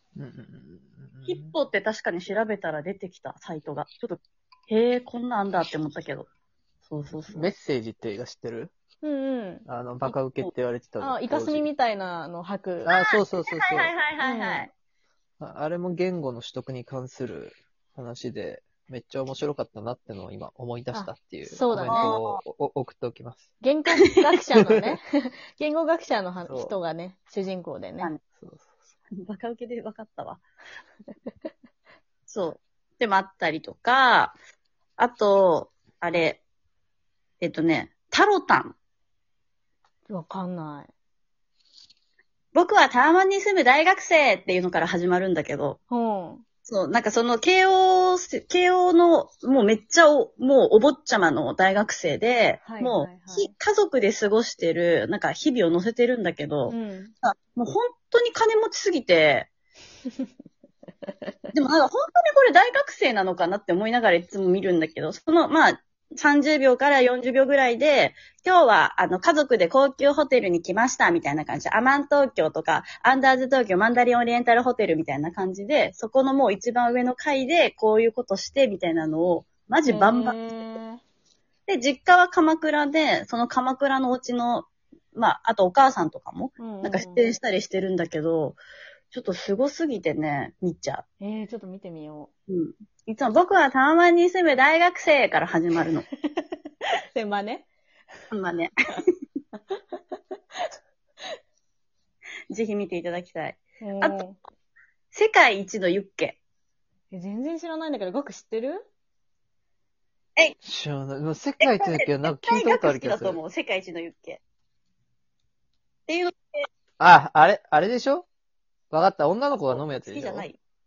ぇー。ヒッポって確かに調べたら出てきたサイトが。ちょっと、へえ、こんなんあんだって思ったけど。そうそうそう。メッセージって映画知ってるうんうん。あの、バカウケって言われてたのあ、イカスミみたいなの吐当く時。あ、そうそうそうそう。はいはいはいはい。ああれも言語の取得に関する話で、めっちゃ面白かったなってのを今思い出したっていうあそうだねコメントをおお送っておきます。言語学者のね、 言語学者のはそう人がね、主人公でね。あのそうそうバカ受けで分かったわ。 そう。でもあったりとか、あと、あれ、えっとね、タロタン。わかんない。僕はタワマンに住む大学生っていうのから始まるんだけど、うん。そう、なんかその、慶応、慶応の、もうめっちゃお、もうお坊ちゃまの大学生で、はいはいもはいうひ、家族で過ごしてる、なんか日々を載せてるんだけど、うん。もう本当に金持ちすぎて、 でもなんか本当にこれ大学生なのかなって思いながらいつも見るんだけど、そのまあ30秒から40秒ぐらいで、今日はあの家族で高級ホテルに来ましたみたいな感じで、アマン東京とかアンダーズ東京マンダリンオリエンタルホテルみたいな感じで、そこのもう一番上の階でこういうことしてみたいなのを、マジバンバンン。で、実家は鎌倉で、その鎌倉のお家の、まあ、あとお母さんとかも、ななんか出演したりしてるんだけど、ちょっとすごすぎてね、見ちゃえー、ちょっと見てみよう。うん。いつも僕はタワマンに住む大学生から始まるの。 う。で、まあね。まあ ね。ぜひ見ていただきたい。あと、世界一のユッケ。え全然知らないんだけど、学知ってる知らない。でも世界ってだけどなんか聞いたことある気がだすとる。思う、世界一のユッケ。っていうのあ、あれ、あれでしょわかった。女の子が飲むやつ好でしきょじゃない。